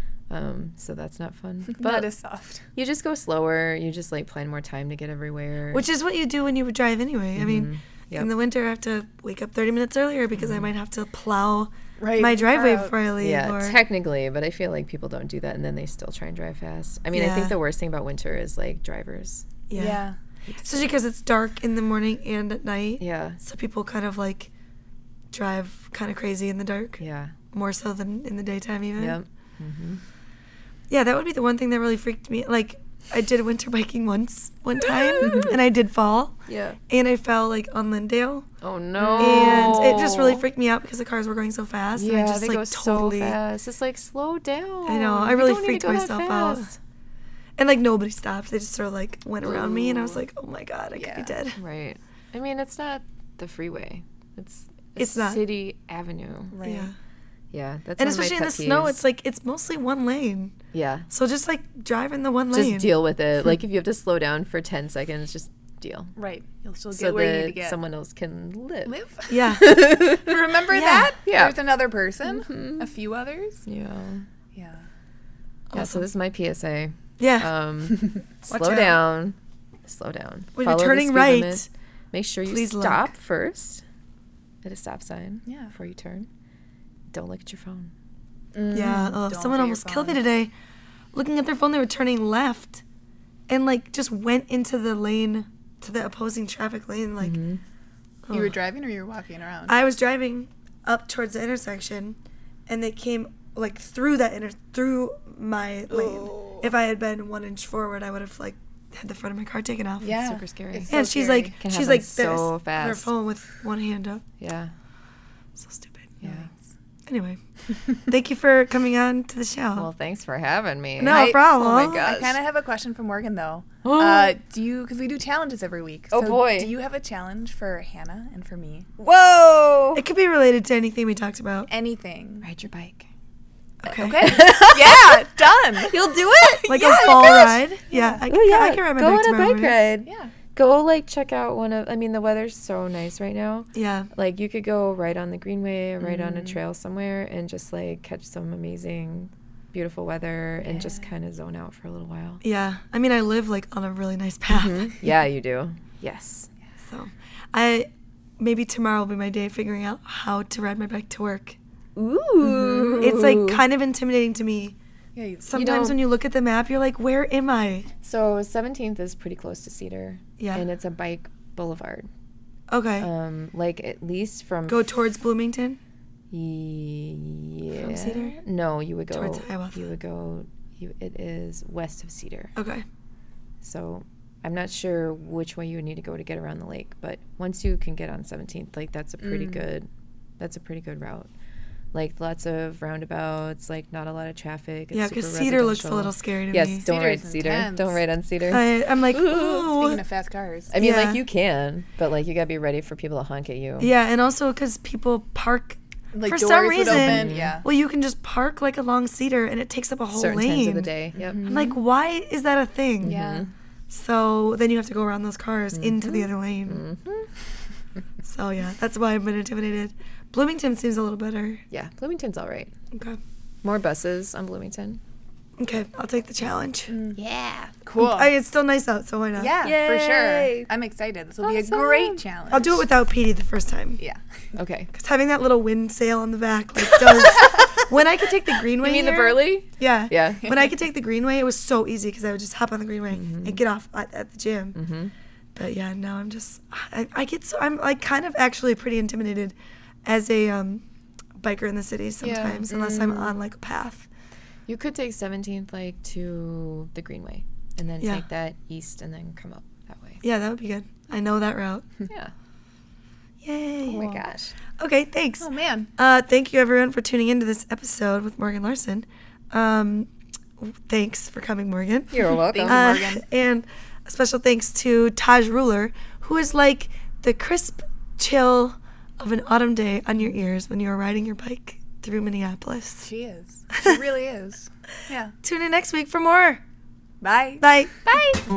Um, so that's not fun. Not But as soft. you just go slower. You just like plan more time to get everywhere. Which is what you do when you would drive anyway. I mean, Mm-hmm. Yep. in the winter, I have to wake up 30 minutes earlier because I might have to plow Right. my the car driveway out. before I leave. yeah, or, technically, but I feel like people don't do that, and then they still try and drive fast. I mean, I Yeah. think the worst thing about winter is like drivers. yeah. Yeah. Especially because it's dark in the morning and at night. Yeah, So people kind of like drive kind of crazy in the dark, yeah, more so than in the daytime, even. yep. Yeah, that would be the one thing that really freaked me. Like, I did winter biking once, one time, and I did fall, Yeah. and I fell like on Lindale, Oh no. and it just really freaked me out because the cars were going so fast, and Yeah, I just they like go totally, so fast. It's like slow down. I know, I You really don't need to freaked go that myself out. fast. and like nobody stopped. They just sort of like went around me, and I was like, oh my god, I could Yeah. be dead. Right. I mean, it's not the freeway. It's It's not. City Avenue. Right. Yeah, Yeah, that's and one of my especially in the pet snow, peeves. it's like it's mostly one lane, yeah. so just like drive in the one Just lane. deal with it. Like if you have to slow down for ten seconds, just deal. Right. You'll still get So where you need to that get. someone else can live. live. Yeah, Remember Yeah. that? Yeah. There's another person. A few others. Yeah. Yeah. Yeah. So this is my PSA. yeah. Um, Watch slow out. down. Slow down. When you're Follow the turning speed right, limit. make sure you please look. stop first at a stop sign. Yeah. Before you turn. Don't look at your phone. Mm, Yeah, oh, Don't look at someone your almost killed me phone. today. Looking at their phone, they were turning left, and like just went into the lane to the opposing traffic lane. Like Mm-hmm. You were driving or you were walking around? Oh. I was driving up towards the intersection, and they came like through that inter through my lane. Oh. If I had been one inch forward, I would have like had the front of my car taken off. yeah. super scary. It's and so she's scary. like, Can she's happen like so this, on her fast. phone with one hand up. Yeah. So stupid. Yeah. Anyway, thank you for coming on to the show. Well, thanks for having me. Um, no I- oh my problem. gosh. I kind of have a question for Morgan though. uh, do you? Because we do challenges every week. Oh, boy. Do you have a challenge for Hannah and for me? Whoa! It could be related to anything we talked about. Anything? Ride your bike. Okay. Okay. yeah. Done. You'll do it. Like a fall ride. Yeah. I, can, I can ride my Oh, Go bike on a tomorrow bike morning. ride. Yeah. Go like check out one of. I mean, the weather's so nice right now. Yeah. Like you could go right on the greenway, or right on Mm. a trail somewhere, and just like catch some amazing, beautiful weather, and just kind of zone out for a little while. Yeah. I mean, I live like on a really nice path. yeah, you do. Yes. So I maybe tomorrow will be my day figuring out how to ride my bike to work. Ooh. Mm-hmm. It's like kind of intimidating to me. Yeah. You, Sometimes when you look at the map, you're like, where am I? So 17th is pretty close to Cedar. Yeah. And it's a bike boulevard. Okay. Um, like at least from Go towards Bloomington. Yeah. Cedar? No, you would go Towards Hiawatha? Oh. You would go. You, it is west of Cedar. Okay. So I'm not sure which way you would need to go to get around the Mm. lake, but once you can get on 17th, like that's a pretty good, that's a pretty good route. like lots of roundabouts, like not a lot of traffic. It's Yeah, because super Cedar looks a residential. little scary to Yes, me. don't Cedar ride is Cedar. Don't intense. ride on Cedar. I, I'm like, ooh. Speaking of fast cars, I mean, Yeah. like you can, but like you gotta be ready for people to honk at you. Yeah, and also because people park like for doors some would reason. open, yeah. Well, you can just park like along Cedar, and it takes up a whole Certain lane. times of the day. Mm-hmm. Yep. I'm like, why is that a thing? Yeah. So then you have to go around those cars into the other lane. so yeah, that's why I've been intimidated. Bloomington seems a little better. Yeah. Bloomington's all right. Okay. More buses on Bloomington. Okay, I'll take the challenge. Mm, Cool. I, it's still nice out, so why not? yeah, for sure. Yay. I'm excited. This will be Awesome. a great challenge. I'll do it without PD the first time. Yeah. Okay. Because having that little wind sail on the back like does. when I could take the greenway. You mean the here- Burley? Yeah. Yeah. when I could take the greenway, it was so easy because I would just hop on the greenway Mm-hmm. and get off at, at the gym. Mm-hmm. But yeah, now I'm just I, I get so I'm like kind of actually pretty intimidated as a um, biker in the city sometimes unless Mm. I'm on like a path. You could take 17th like to the Greenway and then Yeah. take that east and then come up that way. Yeah, that would be good. I know that route. yeah. Yay! Oh my gosh. Okay, thanks. Oh man. Uh, thank you everyone for tuning into this episode with Morgan Larson. Um, thanks for coming, Morgan. You're welcome. you. Uh, Morgan. and a special thanks to Taj Ruler, who is like the crisp chill of an autumn day on your ears when you are riding your bike through Minneapolis. She is. She really is. Yeah. Tune in next week for more. Bye. Bye.